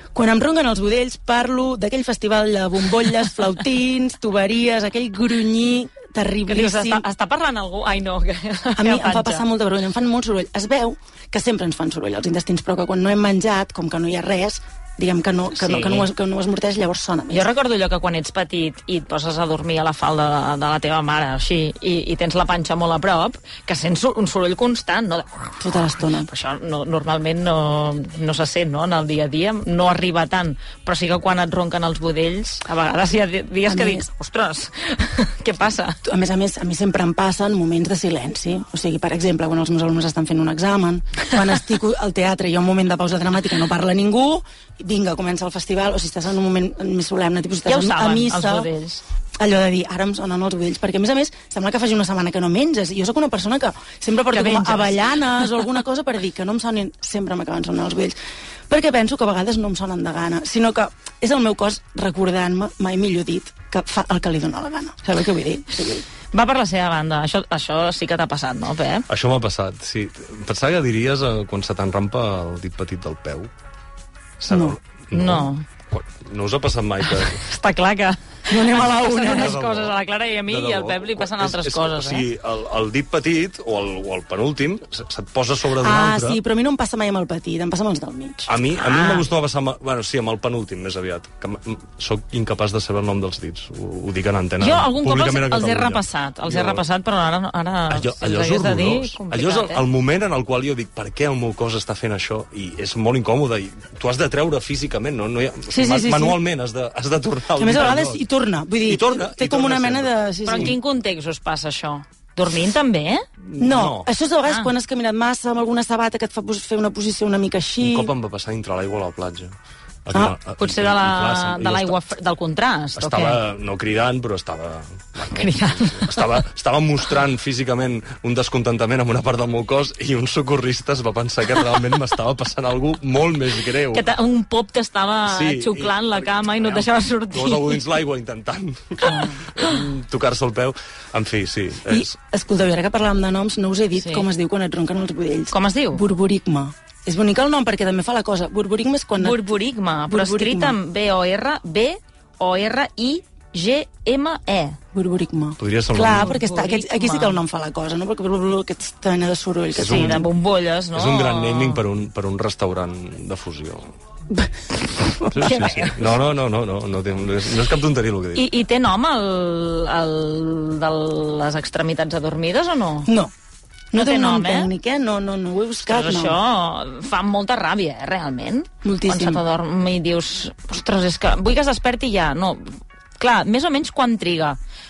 Quan em ronquen els budells parlo d'aquell festival de bombolles, flautins, tuberies, aquell grunyir Que dius, terriblíssim. està, està parlant algú? Ai, no. Que, A mi em fa passar molt de vergonya, em fan molt soroll. Es veu que sempre ens fan soroll els intestins, però que quan no hem menjat, com que no hi ha res, diguem que no, que, Sí. no, que, no, es- que no esmorteix, llavors sona més. Jo recordo allò que quan ets petit i et poses a dormir a la falda de, de la teva mare, així, i, i tens la panxa molt a prop, que sents so- un soroll constant, no? De... Tota l'estona. Però això no, normalment no, no se sent, no?, en el dia a dia, no arriba tant, però sí que quan et ronquen els budells, a vegades hi ha di- dies A que mi- dius, ostres, què passa? A més a més, a mi sempre em passen moments de silenci. O sigui, per exemple, quan els meus alumnes estan fent un examen, quan estic al teatre i hi ha un moment de pausa dramàtica, no parla ningú, vinga, comença el festival, o si estàs en un moment més solemne, tipus, si Ja ho estàs saben, a els missa... budells. allò de dir, ara em sonen els budells, perquè a més a més sembla que faci una setmana que no menges, i jo sóc una persona que sempre porto Que com menges. avellanes o alguna cosa per dir que no em sonin, sempre m'acaben sonant els budells, perquè penso que a vegades no em sonen de gana, sinó que és el meu cos recordant-me, mai millor dit, que fa el que li dóna la gana. Sabeu què vull dir? Sí. Va per la seva banda, això, això sí que t'ha passat, no, Pep? Això m'ha passat, sí. Pensava que diries eh, quan se t'enrampa el dit petit del peu. Saps? No. No. Quan- No us ha passat mai que... Està clar que... No anem a la Ens una. passen De unes debò. coses a la Clara i a mi De i al debò. Pep li passen És- altres és- coses, eh? O sigui, el, el dit petit o el, o el penúltim se- se't posa sobre d'un Ah, altre. sí, però a mi no em passa mai amb el petit, em passa amb els del mig. A mi, a mi Ah. m'acostuma a passar... Amb, bueno, sí, amb el penúltim, més aviat. Que m- m- soc incapaç de saber el nom dels dits. Ho, ho dic en antena. Jo algun cop els, públicament a els he Catalunya. repassat, els he Jo- repassat, però ara... ara Allò, si allò els és hagués de dir, horrorós. Allò és el, complicat, eh? el moment en el qual jo dic per què el meu cos està fent això i és molt incòmode i tu has de treure físicament, no? no hi ha, sí, sí, sí. manualment has de, has de tornar al A més, a dia, vegades no? hi torna. Vull dir, I torna, té i com torna una mena de... sempre. Sí, Però en sí. quin context us passa això? Dormint, també? No, no, això és de vegades Ah. ah. quan has caminat massa amb alguna sabata que et fa pos- fer una posició una mica així. Un cop em va passar dintre l'aigua a la platja. Ah, Aquí, a- a- Potser de i- i la- clar, de jo l'aigua, esta- de del contrast, Estava, o no cridant, però estava... bueno, Cridant. Estava, estava mostrant físicament un descontentament amb una part del meu cos i un socorrista es va pensar que realment m'estava passant algú molt més greu. què? Que ta- un pop t'estava sí, xuclant la cama i no et deixava sortir. Dos algú dins l'aigua intentant tocar-se el peu. En fi, sí. I, És... escolteu, i ara que parlàvem de noms, no us he dit Sí. sí. com es diu quan et ronquen els budells. Com es diu? Borborigma. És bonic el nom perquè també fa la cosa. Borborigma és quan... et- Borborigma, però escrit Borborigma. amb B-O-R-B-O-R-I-G-M-E. Borborigma. Podria ser un Clar, nom. perquè està, aquest, aquí sí que el nom fa la cosa, no? Perquè blu, blu, blu, aquesta mena de soroll que Sí, de bombolles, no? És un gran naming per un, per un restaurant de fusió. Sí, sí, sí. No, no, no, no, no, no, té, no, és, no és cap tonteria el que dic. I, I té nom el, el de les extremitats adormides o no? No. No, No té té un nom, eh? tècnic, eh? No, no, no ho he buscat, Ostres, no. això fa molta ràbia, eh, realment. Moltíssim. Quan se t'adorm i dius, ostres, és que vull que es desperti ja. No, clar, més o menys quan triga?